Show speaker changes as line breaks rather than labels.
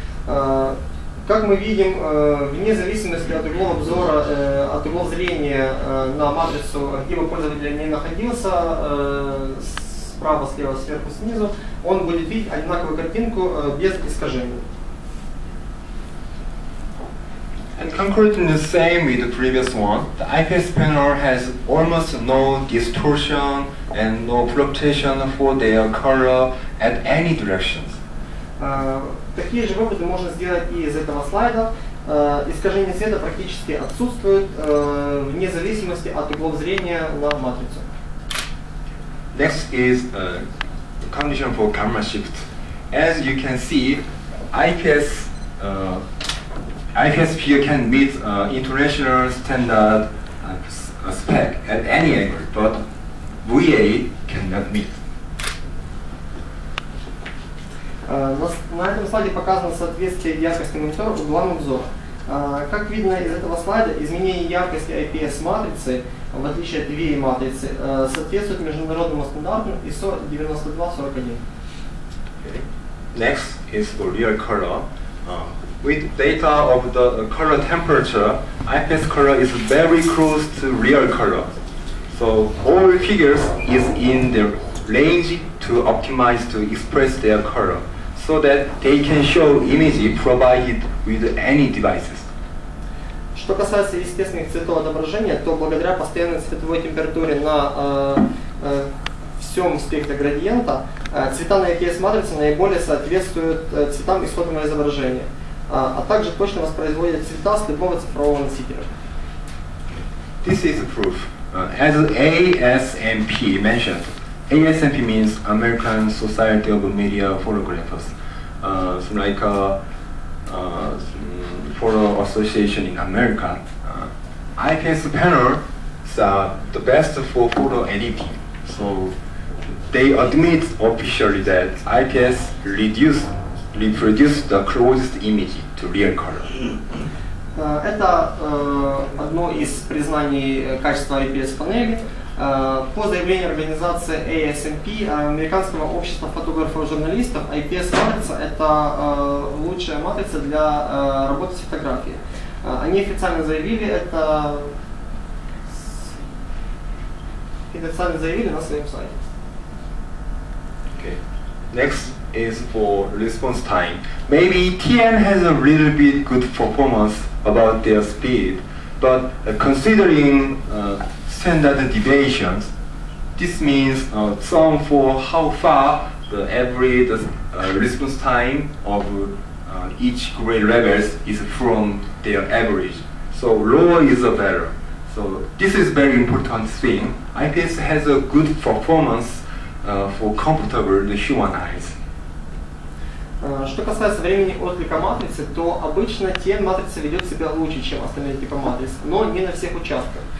Как мы видим, вне зависимости от углов обзора, от углов зрения на матрицу, где бы пользователь не находился, справа, слева, сверху, снизу, он будет видеть одинаковую картинку без искажений.
concurrent in the same with the previous one, the IPS panel has almost no distortion and no fluctuation for their color at any directions.
Такие же выводы можно сделать и из этого слайда. Искажение света практически отсутствует вне зависимости от углов зрения на матрицу.
Next is the condition for gamma shift. As you can see, IPS uh, IPSP can meet uh, international standard uh, spec at any angle, but VA cannot meet.
На этом слайде показано соответствие яркости монитора углам обзора. Как видно из этого слайда, изменение яркости IPS-матрицы, в отличие от VA-матрицы, соответствует международному стандарту ISO 9241.
Okay. Next is for real color. Uh, with data of the color temperature, IPS color is very close to real color. So all figures is in the range to optimize to express their color so that they can show image provided with any devices.
Что касается естественных цветов отображения, то благодаря постоянной цветовой температуре на э, э, всем спектре градиента, э, цвета на IPS-матрице наиболее соответствуют э, цветам исходного изображения а также точно воспроизводит цвета с любого цифрового носителя.
This is proof. Uh, as ASMP mentioned, ASMP means American Society of Media Photographers. Uh, so like a uh, photo association in America. Uh, IPS panel is uh, the best for photo editing. So they admit officially that IPS reduced reproduce the closest image to real color.
Это э, одно из признаний э, качества IPS-панели. Э, По заявлению организации ASMP, э, Американского общества фотографов и журналистов, IPS-матрица – это э, лучшая матрица для э, работы с фотографией. Они официально заявили это официально заявили на своем сайте.
Okay. Next is for response time. Maybe TN has a little bit good performance about their speed, but uh, considering uh, standard deviations, this means uh, for how far the average uh, response time of uh, each grade levels is from their average. So lower is a better. So this is very important thing. IPS has a good performance uh, for comfortable the human eyes.
Э, Что касается времени отклика матрицы, то обычно TN матрица ведет себя лучше, чем остальные типы матриц, но не на всех участках.